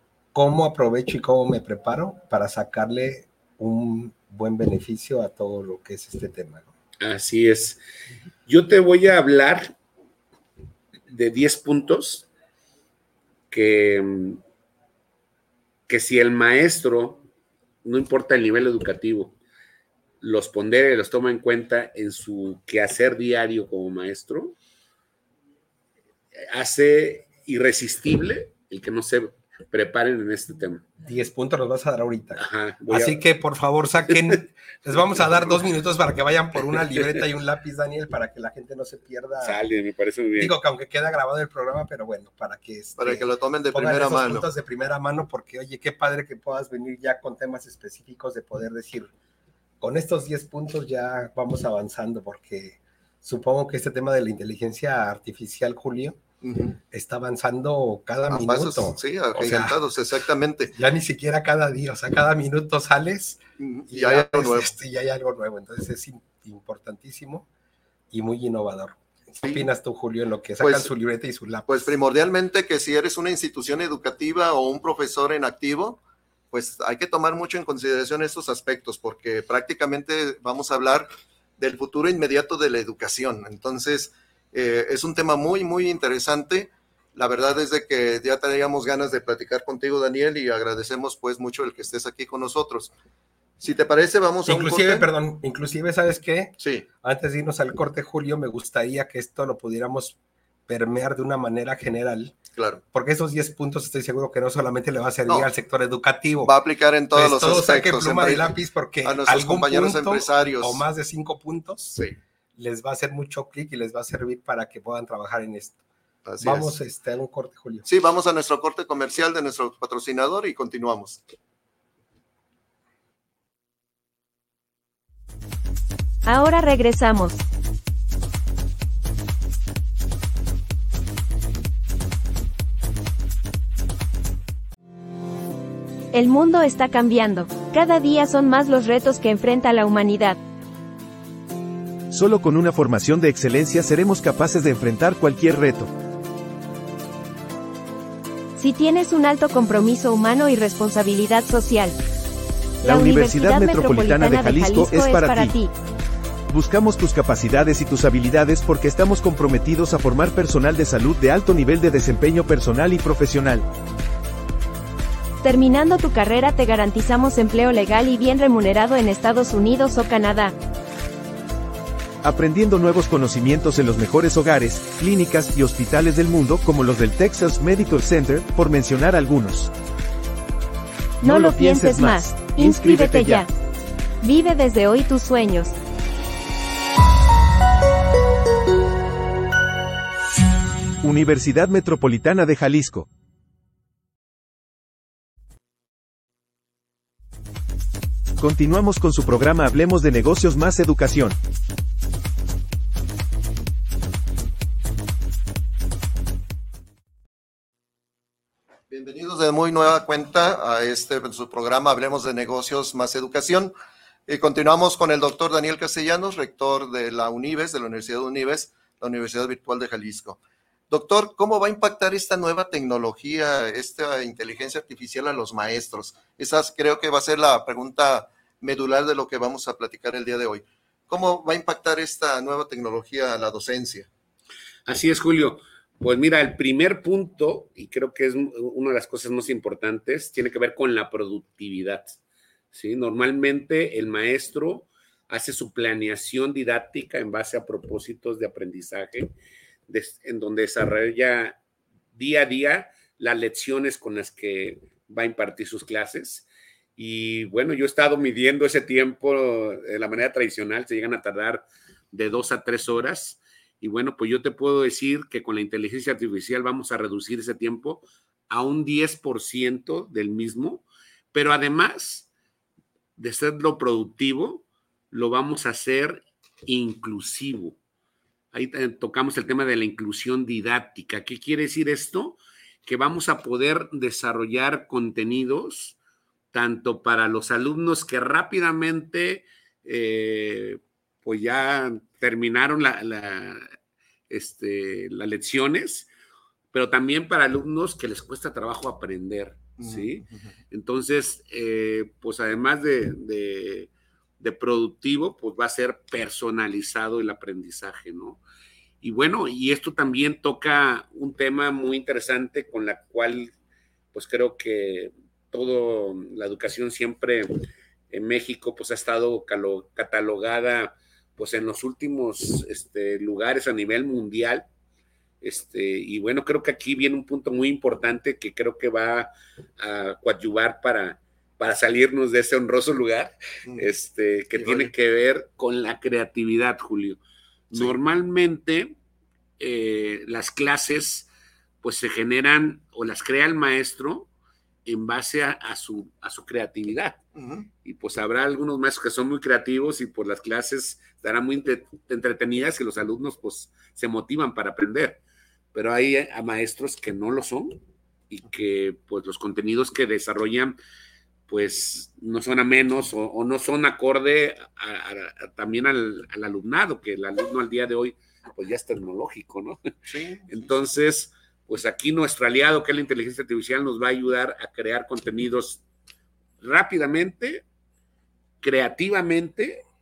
cómo aprovecho y cómo me preparo para sacarle un buen beneficio a todo lo que es este tema. Así es. Yo te voy a hablar de 10 puntos que, que si el maestro, no importa el nivel educativo, los pondera y los toma en cuenta en su quehacer diario como maestro, hace irresistible el que no se preparen en este tema. Diez puntos los vas a dar ahorita. Así que por favor saquen, les vamos a dar dos minutos para que vayan por una libreta y un lápiz, Daniel, para que la gente no se pierda. Sale, me parece muy bien. Digo que aunque queda grabado el programa, pero bueno, para que... Este, para que lo tomen de primera mano. puntos de primera mano, porque oye, qué padre que puedas venir ya con temas específicos de poder decir, con estos 10 puntos ya vamos avanzando porque supongo que este tema de la inteligencia artificial, Julio, está avanzando cada minuto. sí, agigantados, exactamente. Ya ni siquiera cada día, o sea, cada minuto sales y, hay algo nuevo. Este, y hay algo nuevo. Entonces es importantísimo y muy innovador. ¿Qué opinas tú, Julio, en lo que sacan pues, su libreta y su lápiz? Pues primordialmente que si eres una institución educativa o un profesor en activo, pues hay que tomar mucho en consideración estos aspectos porque prácticamente vamos a hablar del futuro inmediato de la educación. Entonces, eh, es un tema muy, muy interesante. La verdad es de que ya teníamos ganas de platicar contigo, Daniel, y agradecemos pues mucho el que estés aquí con nosotros. Si te parece, vamos a Inclusive, perdón, inclusive, ¿sabes qué? Sí. Antes de irnos al corte, Julio, me gustaría que esto lo pudiéramos permear de una manera general Claro. Porque esos 10 puntos estoy seguro que no solamente le va a servir al sector educativo. Va a aplicar en todos pues los aspectos. pluma de lápiz porque a nuestros compañeros empresarios o más de 5 puntos les va a hacer mucho clic y les va a servir para que puedan trabajar en esto. Vamos es. este, a un corte, Julio. Sí, vamos a nuestro corte comercial de nuestro patrocinador y continuamos. Ahora regresamos. El mundo está cambiando. Cada día son más los retos que enfrenta la humanidad Solo con una formación de excelencia seremos capaces de enfrentar cualquier reto. Si tienes un alto compromiso humano y responsabilidad social, la, Universidad, Metropolitana, de Jalisco, es para, ti. Buscamos tus capacidades y tus habilidades porque estamos comprometidos a formar personal de salud de alto nivel de desempeño personal y profesional. Terminando tu carrera te garantizamos empleo legal y bien remunerado en Estados Unidos o Canadá. Aprendiendo nuevos conocimientos en los mejores hogares, clínicas y hospitales del mundo como los del Texas Medical Center, por mencionar algunos. No, lo pienses más. Inscríbete ya. Vive desde hoy tus sueños. Universidad Metropolitana de Jalisco. Continuamos con su programa Hablemos de negocios más educación. Bienvenidos de muy nueva cuenta a este su programa Hablemos de negocios más educación. Y continuamos con el doctor Daniel Castellanos, rector de la UNIVES, de la Universidad de UNIVES, la Universidad Virtual de Jalisco. Doctor, ¿cómo va a impactar esta nueva tecnología, esta inteligencia artificial a los maestros? Esa creo que va a ser la pregunta medular de lo que vamos a platicar el día de hoy. ¿Cómo va a impactar esta nueva tecnología a la docencia? Así es, Julio. Pues mira, el primer punto, y creo que es una de las cosas más importantes, tiene que ver con la productividad. ¿sí? Normalmente el maestro hace su planeación didáctica en base a propósitos de aprendizaje en donde desarrolla día a día las lecciones con las que va a impartir sus clases. Y bueno, yo he estado midiendo ese tiempo de la manera tradicional, se llegan a tardar de dos a tres horas. Y bueno, pues yo te puedo decir que con la inteligencia artificial vamos a reducir ese tiempo a un 10% del mismo, pero además de serlo productivo, lo vamos a hacer inclusivo. Ahí tocamos el tema de la inclusión didáctica. ¿Qué quiere decir esto? Que vamos a poder desarrollar contenidos tanto para los alumnos que rápidamente, eh, pues ya terminaron este, las lecciones, pero también para alumnos que les cuesta trabajo aprender, ¿sí? Entonces, eh, pues además de de productivo, pues va a ser personalizado el aprendizaje, ¿no? Y bueno, y esto también toca un tema muy interesante con la cual, pues creo que toda la educación siempre en México, pues ha estado catalogada, pues en los últimos este, lugares a nivel mundial. Este, y bueno, creo que aquí viene un punto muy importante que creo que va a coadyuvar para para salirnos de ese honroso lugar, este, que tiene que ver con la creatividad, Julio. Normalmente eh, las clases pues se generan o las crea el maestro en base a, su, a su creatividad. Y pues habrá algunos maestros que son muy creativos y pues las clases estarán muy entretenidas y los alumnos pues se motivan para aprender. Pero hay a maestros que no lo son y que pues los contenidos que desarrollan pues no son a menos o, no son acorde también al, alumnado, que el alumno al día de hoy pues ya es tecnológico, ¿no? Sí. Entonces, pues aquí nuestro aliado, que es la inteligencia artificial, nos va a ayudar a crear contenidos rápidamente, creativamente